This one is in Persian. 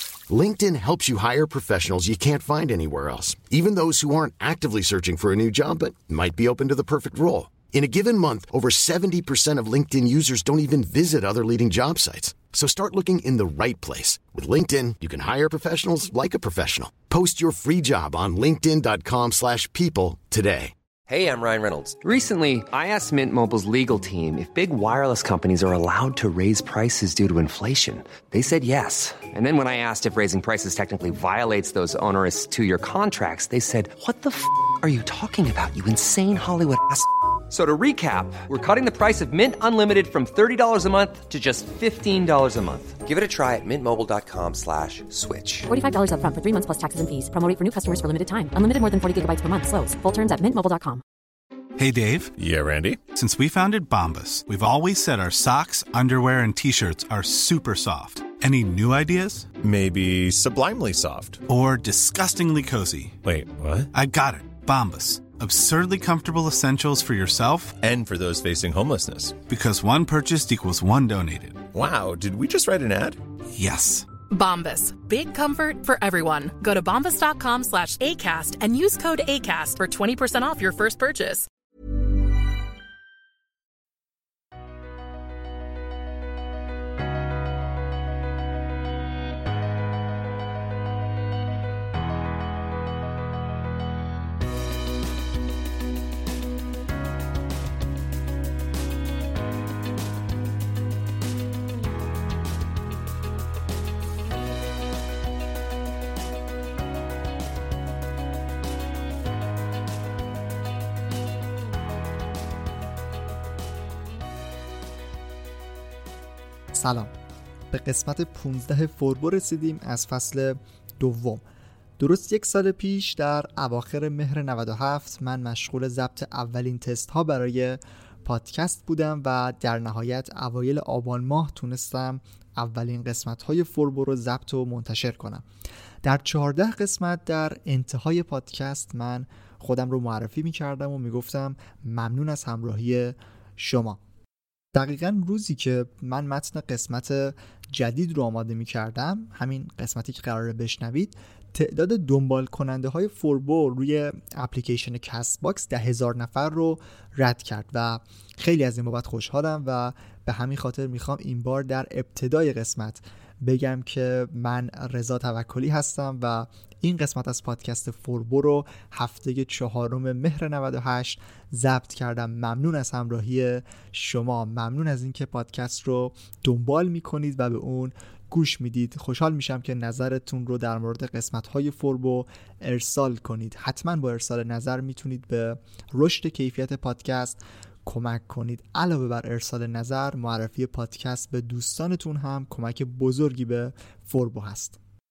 LinkedIn helps you hire professionals you can't find anywhere else, even those who aren't actively searching for a new job but might be open to the perfect role. In a given month, over 70% of LinkedIn users don't even visit other leading job sites. So start looking in the right place. With LinkedIn, you can hire professionals like a professional. Post your free job on linkedin.com slash people today. Hey, I'm Ryan Reynolds. Recently, I asked Mint Mobile's legal team if big wireless companies are allowed to raise prices due to inflation. They said yes. And then when I asked if raising prices technically violates those onerous two-year contracts, they said, what the f*** are you talking about, you insane Hollywood ass?" So to recap, we're cutting the price of Mint Unlimited from $30 a month to just $15 a month. Give it a try at mintmobile.com slash switch. $45 upfront for three months plus taxes and fees. Promoting for new customers for limited time. Unlimited more than 40 gigabytes per month. Slows. Full terms at mintmobile.com. Hey, Dave. Yeah, Randy. Since we founded Bombus, we've always said our socks, underwear, and T-shirts are super soft. Any new ideas? Maybe sublimely soft. Or disgustingly cozy? Wait, what? I got it. Bombus. Absurdly comfortable essentials for yourself And for those facing homelessness. because one purchased equals one donated. Wow, did we just write an ad? Yes. Bombas. Big comfort for everyone. Go to bombas.com slash ACAST and use code ACAST for 20% off your first purchase. سلام. به قسمت 15 فوربو رسیدیم از فصل دوم. درست یک سال پیش در اواخر مهر 97 من مشغول ضبط اولین تست ها برای پادکست بودم و در نهایت اوایل آبان ماه تونستم اولین قسمت های فوربو رو ضبط و منتشر کنم. در 14 قسمت در انتهای پادکست من خودم رو معرفی می کردم و می گفتم ممنون از همراهی شما. دقیقا روزی که من متن قسمت جدید رو آماده می کردم همین قسمتی که قراره بشنوید تعداد دنبال کننده های فوربو روی اپلیکیشن کست باکس ده هزار نفر رو رد کرد و خیلی از این بابت خوشحالم و به همین خاطر می‌خوام این بار در ابتدای قسمت بگم که من رضا توکلی هستم و این قسمت از پادکست فوربو رو هفته چهارم مهر 98 ضبط کردم. ممنون از همراهی شما. ممنون از اینکه پادکست رو دنبال می‌کنید و به اون گوش می‌دید. خوشحال میشم که نظرتون رو در مورد قسمت های فوربو ارسال کنید. حتما با ارسال نظر می‌تونید به رشد کیفیت پادکست کمک کنید. علاوه بر ارسال نظر معرفی پادکست به دوستانتون هم کمک بزرگی به فوربو هست.